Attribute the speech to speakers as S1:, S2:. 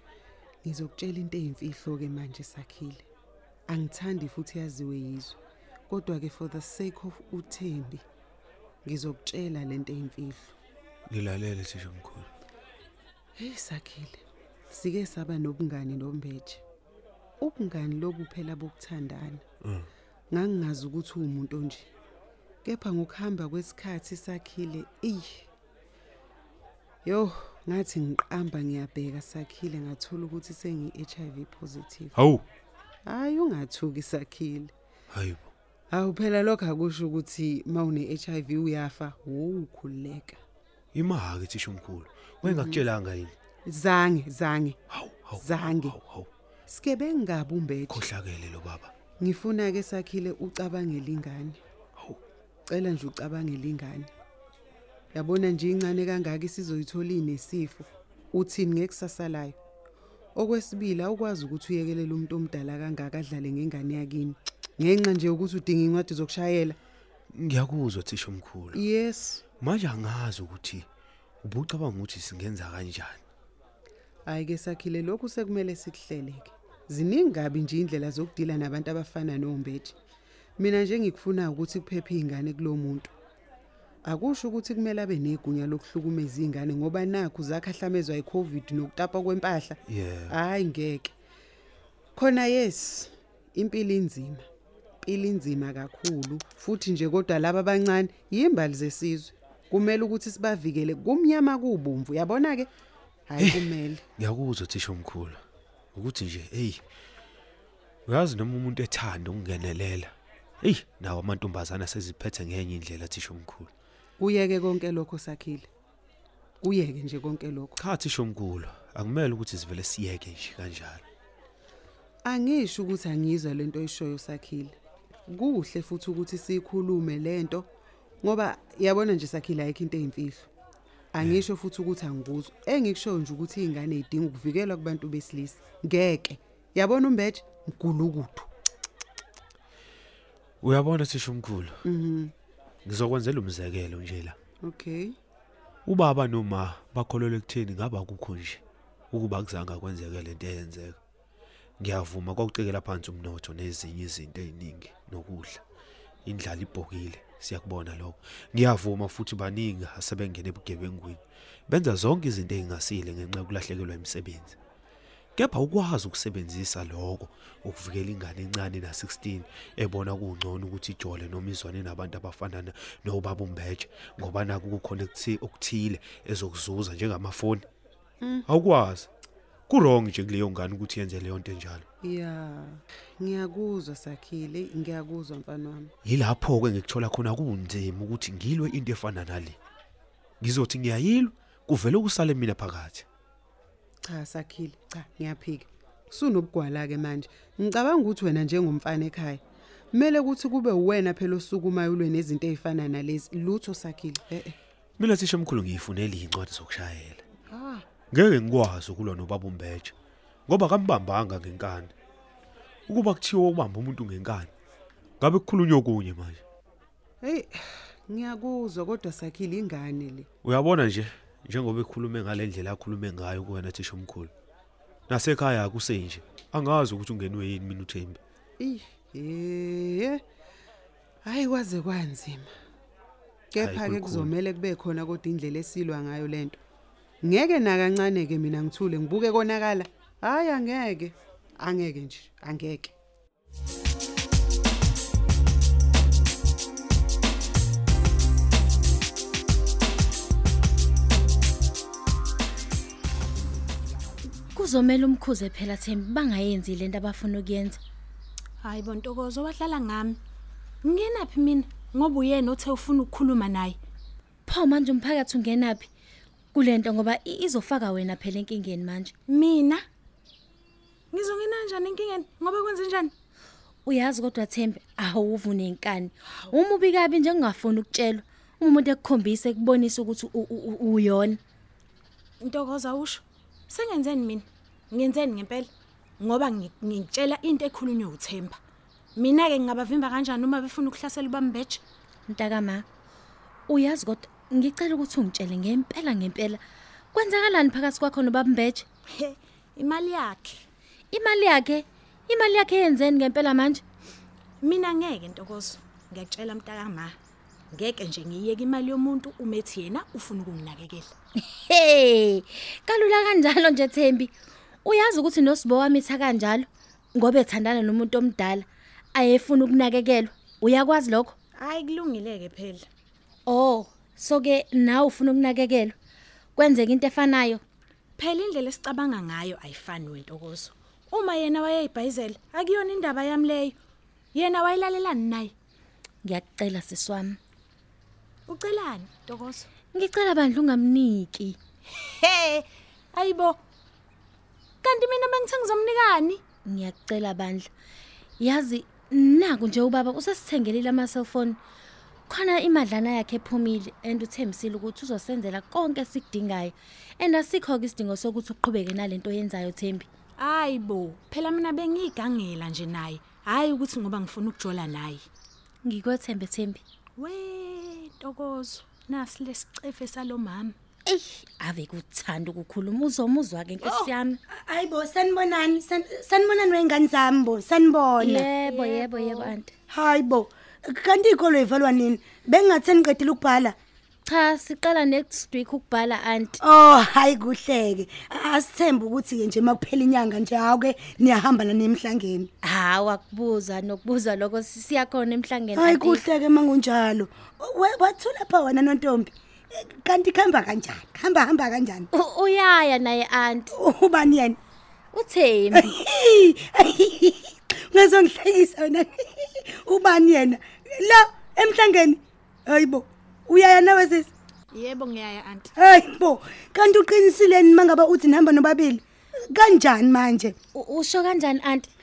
S1: Ngizokutshela into eyimfihlo ke manje sakhile. Angithandi futhi yaziwe yizwe. Kodwa ke for the sake of uThembi ngizokutshela lento eyimfihlo.
S2: ngilalele thisha mkhulu
S1: Hey sakhile. Sike saba nobungani nombeje. Ubungani lobuphela bokuthandana.
S2: Mm.
S1: Ngangingazi ukuthi umuntu onje. Kepha ngokuhamba kwesikhathi sakhile, eyi. Yo, ngathi ngiqamba ngiyabheka sakhile ngathola ukuthi sengi-HIV positive.
S2: hawu
S1: Hayi ungathuki sakhile.
S2: hayi bo
S1: Hawu phela lokho akusho ukuthi mawune HIV uyafa, ukhululeka.
S2: imaki thisha mkhulu wengakutshelanga yini
S1: Zange, zange.
S2: hawu hawu
S1: Zange.
S2: hawu, hawu
S1: Sike bengabe umbeje.
S2: khohlakele lo baba
S1: Ngifuna ke sakhile ucabangele ingane.
S2: hawu
S1: Cela nje ucabangele ingane. Yabona nje incane kangaka isizoyithola inesifo. Uthini ngekusasa layo? Okwesibili awukwazi ukuthi uyekelele umuntu omdala kangaka adlale ngengane yakini. Ngenxa nje ukuthi udinga incwadi zokushayela.
S2: ngiyakuzwa thisha mkhulu
S1: Yes.
S2: manje angazi ukuthi ubucabanga ukuthi singenza kanjani
S1: Hayi ke sakhile lokhu sekumele sikuhleleke. Ziningi kabi nje indlela zokudila nabantu abafana noMbethi. Mina nje ngikufuna ukuthi kuphephe izingane kulomuntu. Akusho ukuthi kumele abe negunya lokuhlukumeza izingane ngoba nakho zakhahlamezwa yiCovid nokutapa kwempahla.
S2: Yebo.
S1: Hayi ngeke. Khona yes, impilo inzima. Impilo inzima kakhulu futhi nje kodwa laba abancane yimbali zesizwe. Kumele ukuthi sibavikele kumnyama kubomvu. Uyabona ke? Hayi kumele.
S2: ngiyakuzwa thisha mkhulu ukuthi nje hey uyazi noma umuntu ethanda ukungenelela eyi nawo amantombazana seziphethe ngenye indlela thisha mkhulu
S1: Kuyeke konke lokho sakhile. Kuyeke nje konke lokho.
S2: cha thisha mkhulu akumele ukuthi sivele siyeke nje kanjalo
S1: Angisho ukuthi angizwa lento oyishoyo sakhile. Kuhle futhi ukuthi sikhulume lento ngoba yabona nje sakhile ayikho into eyimfihlo. Angisho futhi ukuthi angikuzwa. Engikusho nje ukuthi izingane zidinga ukuvikelwa kubantu besilisa. Ngeke. Yabona umbeje mgulukuthu.
S2: Uyabona thisha umkhulu. Mhm. Ngizokwenzela umzekelo nje la.
S1: Okay.
S2: Ubaba noma bakholelwe ekutheni ngaba kukho nje ukuba kuzanga kwenzeke lento eyenzeka. Ngiyavuma kwakucekela phansi umnotho nezinye izinto eziningi nokudla. indlala ibhokile siyakubona lokho ngiyavuma futhi baningi asebengene ebugebengwini benza zonke izinto ezingasile ngenxa yokulahlekelwa imisebenzi kepha ukwazi ukusebenzisa lokho ukuvikela ingane encane na16 ebona kungcono ukuthi ijole noma izwane nabantu abafanana nobaba umbetshe ngoba naku kukhona ekuthi- okuthile ezokuzuza njengamafoni awukwazi kurong nje kuleyo ngane ukuthi yenze leyo nto enjalo
S1: ya ngiyakuzwa sakhile ngiyakuzwa mfana wami
S2: yilapho ke ngikuthola khona kunzima ukuthi ngilwe into efana nale ngizothi ngiyayilwa kuvele ukusale mina phakathi
S1: cha sakhile cha ngiyaphika sunobugwala-ke manje ngicabanga ukuthi wena njengomfana ekhaya kumele ukuthi kube uwena phela osukumayo ulwe nezinto ey'fana nalezi lutho sakhile e-e
S2: mina thisha omkhulu ngiyifunele incwadi zokushayela
S1: ah
S2: ngeke ngikwazi ukulwa nobaba umbetshe ngoba kambambanga ngenkani ukuba kuthiwa ubamba umuntu ngenkani ngabe kukhulunywe okunye manje
S1: heyi ngiyakuzwa kodwa sakhile ingane le
S2: uyabona nje njengoba ekhulume ngale ndlela akhulume ngayo kuwena thisha omkhulu nasekhaya kusenje angazi ukuthi ungenwe yini mina uthembi
S1: eyi ye hhayi kwaze kwanzima kepha-ke
S2: kulikhulu.
S1: kuzomele kube khona kodwa indlela esilwa ngayo le nto ngeke nakancane-ke mina ngithule ngibuke konakala hhayi angeke angeke nje angeke
S3: kuzomela umkhuze phela thembi bangayenzi le nto abafuna ukuyenza
S4: hayi bontokozo wadlala ngami ngingenaphi mina ngoba uyena othe ufuna ukukhuluma naye
S3: pho manje umphakathi ungenaphi kule nto ngoba i- izofaka wena phela enkingeni manje
S4: mina ngizongena njani enkingeni ngoba kwenze njani
S3: uyazi kodwa thembi awuvu nenkani uma ubikabi nje kungafuni ukutshelwa uma umuntu ekukhombise ekubonisa ukuthi u- u- u- uyona
S4: ntokozo awusho sengenzeni mina ngenzeni ngempela ngoba ngi- ngitshela into ekhulunywe uthemba mina-ke ngingabavimba kanjani uma befuna ukuhlasela ubambeje
S3: mntakama uyazi kodwa ngicela ukuthi ungitshele ngempela ngempela kwenzakalani phakathi kwakho nobabambeje
S4: he imali yakhe
S3: imali yakhe imali yakhe yenzeni ngempela manje
S4: mina ngeke ntokozo ngiyakutshela mntakama ngeke nje ngiyiyeke imali yomuntu umethi yena ufuna ukunginakekela
S3: Hey, kalula kanjalo nje Thembi. Uyazi ukuthi nosibo wami itha kanjalo ngoba ethandana nomuntu omdala ayefuna ukunakekelwa. Uyakwazi lokho?
S4: hhayi kulungile-ke phela
S3: Oh, so ke nawe ufuna ukunakekelwa. Kwenzeka into efanayo.
S4: phela indlela esicabanga ngayo ayifani wentokozo uma yena wayeyibhayizela akuyona indaba yami leyo yena wayelalelani naye
S3: Ngiyacela siswami.
S4: ucelani ntokozo
S3: Ngicela bandla ungamniki.
S4: he ayibo kanti mina bengithi ngizomnikani
S3: Ngiyacela bandla. Yazi naku nje ubaba usesithengelile ama cellphone. Khona imadlana yakhe ephumile and uthembisile ukuthi uzosenzela konke esikudingayo. And asikho ke isidingo sokuthi uqhubeke nalento oyenzayo Thembi.
S4: hayi bo phela mina bengiyigangela nje naye hhayi ukuthi ngoba ngifuna ukujola naye
S3: Ngikwethembe Thembi.
S4: we ntokozo nasi lesicefe salo mama
S3: Ey, ave kuthanda ukukhuluma uzomuzwa ke inkosi yami.
S5: hayi bo sanibonani San- sanibonani wey'ngane zami bo sanibona
S3: Yebo, yebo, yebo aunt.
S5: hayi bo kanti iy'kolo yivalwa nini bengingathi seniqedile ukubhala
S3: Cha, siqala next week ukubhala aunt.
S5: oh hhayi kuhle-ke asithembe ukuthi-ke nje uma kuphela inyanga nje hawu-ke niyahamba nani emhlangeni
S3: Hawa kubuza nokubuza lokho siyakhona emhlangeni.
S5: hayi
S3: auntie.
S5: kuhle-ke uma kunjalo We- wathula pha wena nontombi Eh, kanti kuhamba kanjani kuhamba hamba kanjani
S3: U- Uyaya naye aunt.
S5: ubani yena
S3: Uthembi.
S5: ungazongihlekisa wena ubani yena la emhlangeni hayi bo uyaya nawe sisi
S4: yebo ngiyaya anti
S5: hayi bo kanti uqinisileni uma ngabe uthi nihamba nobabili kanjani manje
S3: U- Usho kanjani aunt?